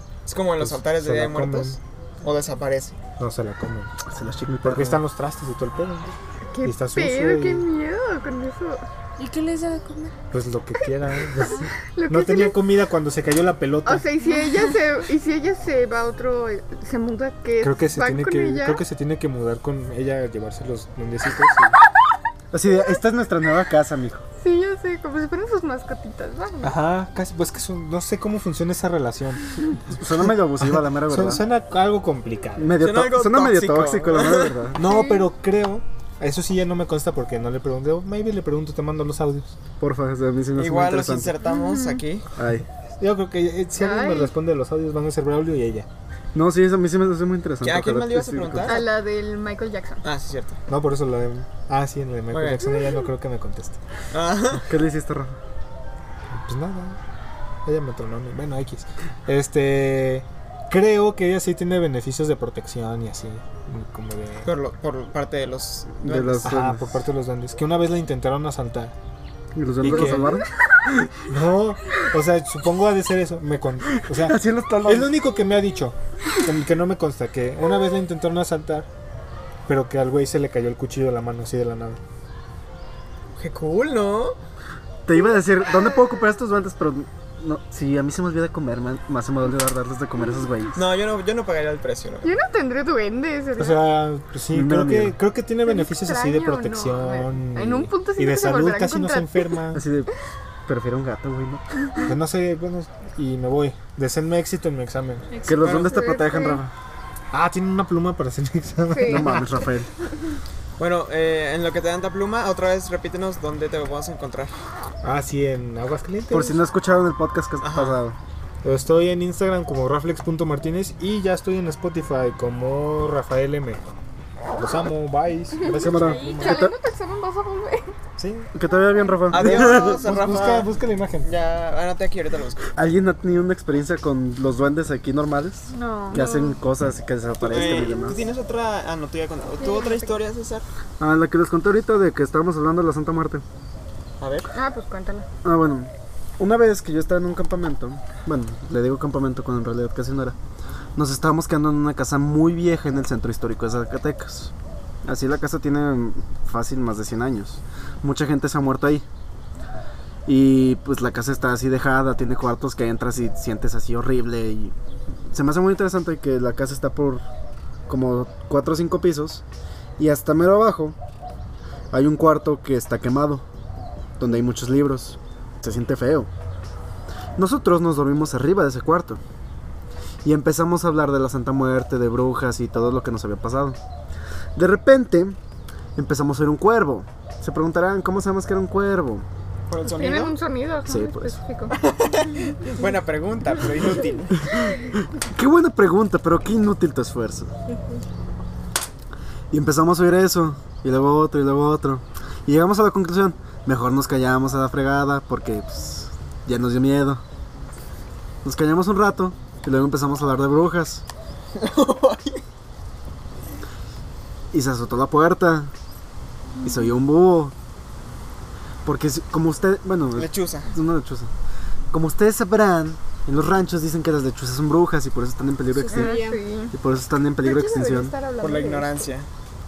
¿Es como en los Pues, altares de se Día la de Muertos? ¿O desaparece? No se la comen. Se las chico mi Porque perro. están los trastes y todo el pedo. ¿Qué Y está sucio pedo? y- ¿Qué miedo con eso? ¿Y qué les da de comer? Pues lo que quiera. ¿eh? Pues, Lo que Ah, no sí tenía le- comida cuando se cayó la pelota. O sea, y si ella se, y si ella se va a otro, eh, se muda que creo que se van tiene con que ella? creo que se tiene que mudar con ella llevarse los duendecitos Así de, esta es nuestra nueva casa, mijo. Sí, ya sé, como si fueran sus mascotitas, y- vamos. Ajá, casi pues que son- no sé cómo funciona esa relación. Suena medio abusiva, la mera Su- verdad. suena algo complicado. Medio Suena to- algo suena medio tóxico. tóxico, la mera verdad. No, pero creo Eso sí ya no me consta porque no le pregunté. O Maybe le pregunto, te mando los audios. Porfa, eso a mí sí me hace muy Igual los interesante. insertamos aquí. Ay. Yo creo que eh, si alguien me Ay. responde los audios van a ser Braulio y ella. No, sí, eso a mí sí me hace muy interesante. ¿A quién ojalá más le ibas a que sí, preguntar? A la del Michael Jackson. Ah, sí, cierto. No, por eso la de... Ah, sí, en la de Michael Ok. Jackson ella no creo que me conteste. Ah, ¿Qué le hiciste, Rafa? Pues nada. Ella me tronó. mi- Bueno, X. Este... Creo que ella sí tiene beneficios de protección y así. Como de... por, lo- por parte de los. De duendes. los Ajá, por parte de los duendes. Que una vez la intentaron asaltar. ¿Y los ¿Y hombres lo qué? salvaron? No, o sea, supongo ha de ser eso. Me con... O sea, Así en los es lo talones. único que me ha dicho. que- Que no me consta, que una vez la intentaron asaltar, pero que al güey se le cayó el cuchillo de la mano así de la nada. Qué cool, ¿no? Te iba a decir, ¿dónde puedo comprar estos guantes? Pero no, sí, a mí se me olvida comer, man- más se me olvida darles de comer a esos güeyes. No, yo no, yo no pagaría el precio, ¿no? Yo no tendré duendes. O ¿verdad? sea, pues sí, Me da creo que, miedo. creo que tiene Qué beneficios así de extraño, ¿no? protección. En un punto y siento de que se salud volverán casi no se contra- enferma. Así de, prefiero un gato, güey, ¿no? Pues no sé, bueno, y me voy. Deseenme éxito en mi examen. Que los Bueno, duendes te suerte. protejan, Rafa. Ah, tiene una pluma para hacer mi examen. Sí. No mames, Rafael. Bueno, eh, en lo que te dan la pluma, otra vez repítenos dónde te vamos a encontrar. Ah, sí, en Aguascalientes. Por si no escucharon el podcast que está Ajá. pasado. Estoy en Instagram como raflex.martínez y ya estoy en Spotify como Rafael M. Los amo, bye. Gracias. Cámara. Chale, no te examen vas a volver. Sí. Que te vea bien, Rafa. Adiós, Bus- Busca, Rafa. busca la imagen. Ya, anota aquí, ahorita lo busco. ¿Alguien ha tenido una experiencia con los duendes aquí normales? No. Que hacen cosas y que desaparezcan Eh, y Este, demás. ¿Tú tienes otra? Ah, no, tú ya contaste. ¿Tú otra historia, César? Ah, la que les conté ahorita de que estábamos hablando de la Santa Muerte. A ver. Ah, pues cuéntala. Ah, bueno. Una vez que yo estaba en un campamento, bueno, le digo campamento cuando en realidad casi no era, nos estábamos quedando en una casa muy vieja en el centro histórico de Zacatecas. Así la casa tiene mm, fácil más de 100 años. Mucha gente se ha muerto ahí. Y pues la casa está así dejada, tiene cuartos que entras y sientes así horrible. Y se me hace muy interesante que la casa está por como 4 o 5 pisos. Y hasta mero abajo hay un cuarto que está quemado, donde hay muchos libros se siente feo. Nosotros nos dormimos arriba de ese cuarto y empezamos a hablar de la Santa Muerte, de brujas y todo lo que nos había pasado. De repente empezamos a oír un cuervo. Se preguntarán, ¿cómo sabemos que era un cuervo? ¿Por el Tienen sonido? un sonido ajá, Sí, pues. específico. Buena pregunta, pero inútil. Pues, Qué buena pregunta, pero qué inútil tu esfuerzo. Y empezamos a oír eso, y luego otro, y luego otro. Y llegamos a la conclusión, mejor nos callamos a la fregada porque pues, ya nos dio miedo. Nos callamos un rato y luego empezamos a hablar de brujas. y se azotó la puerta. Y se oyó un búho. Porque si- como usted, bueno, Lechuza. es una lechuza. Como ustedes sabrán, en los ranchos dicen que las lechuzas son brujas y por eso están en peligro de Ah, extinción. sí. Y por eso están en peligro de extinción. Por la ignorancia.